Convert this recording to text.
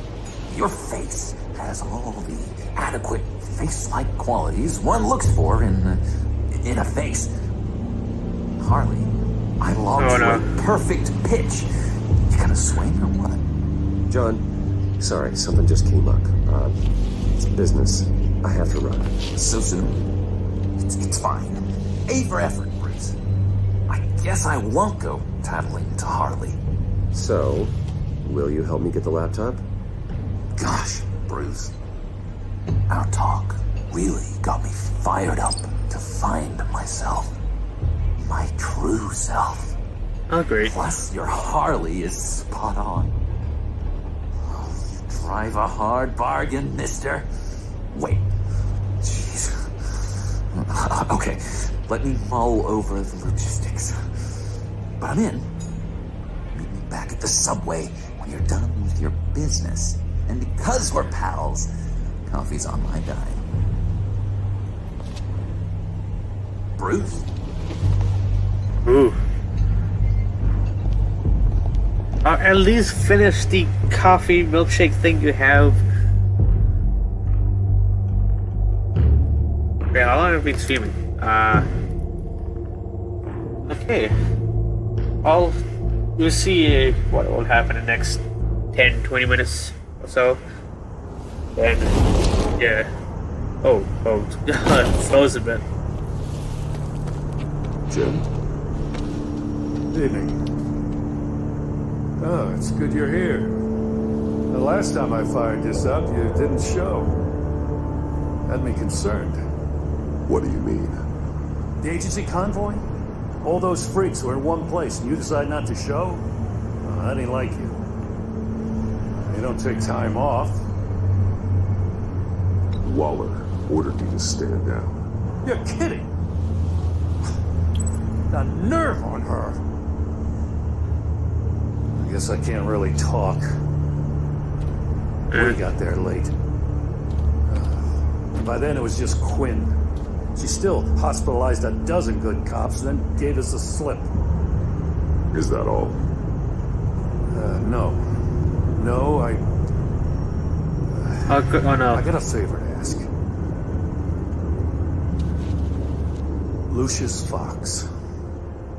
Your face has all the adequate face-like qualities one looks for in in a face. Harley, I logged Oh, no. a perfect pitch. You gonna swing or what? John, sorry, something just came up. Uh, it's business. I have to run. So soon? It's, it's fine. A for effort, Bruce. I guess I won't go tattling to Harley. So, will you help me get the laptop? Gosh, Bruce. Our talk really got me fired up to find myself. My true self. Oh, great. Plus, your Harley is spot on. Oh, you drive a hard bargain, mister. Wait. Jeez. Okay, let me mull over the logistics. But I'm in. Meet me back at the subway when you're done with your business. And because we're pals, coffee's on my dime. Bruce? Ooh. Uh, at least finish the coffee milkshake thing you have. Yeah, long have we been streaming? Uh. Okay. I'll. We'll see uh, what will happen in the next 10 20 minutes or so. Then. Yeah. Oh, oh. froze a bit. Jim? Evening. Oh, it's good you're here. The last time I fired this up, you didn't show. Had me concerned. What do you mean? The agency convoy? All those freaks were in one place, and you decide not to show? Oh, that ain't like you. You don't take time off. Waller ordered me to stand down. You're kidding! The nerve on her! I guess I can't really talk. We got there late. Uh, By then it was just Quinn. She still hospitalized a dozen good cops, and then gave us a slip. Is that all? Uh, no. No, I... Oh, oh no. I got a favor to ask. Lucius Fox.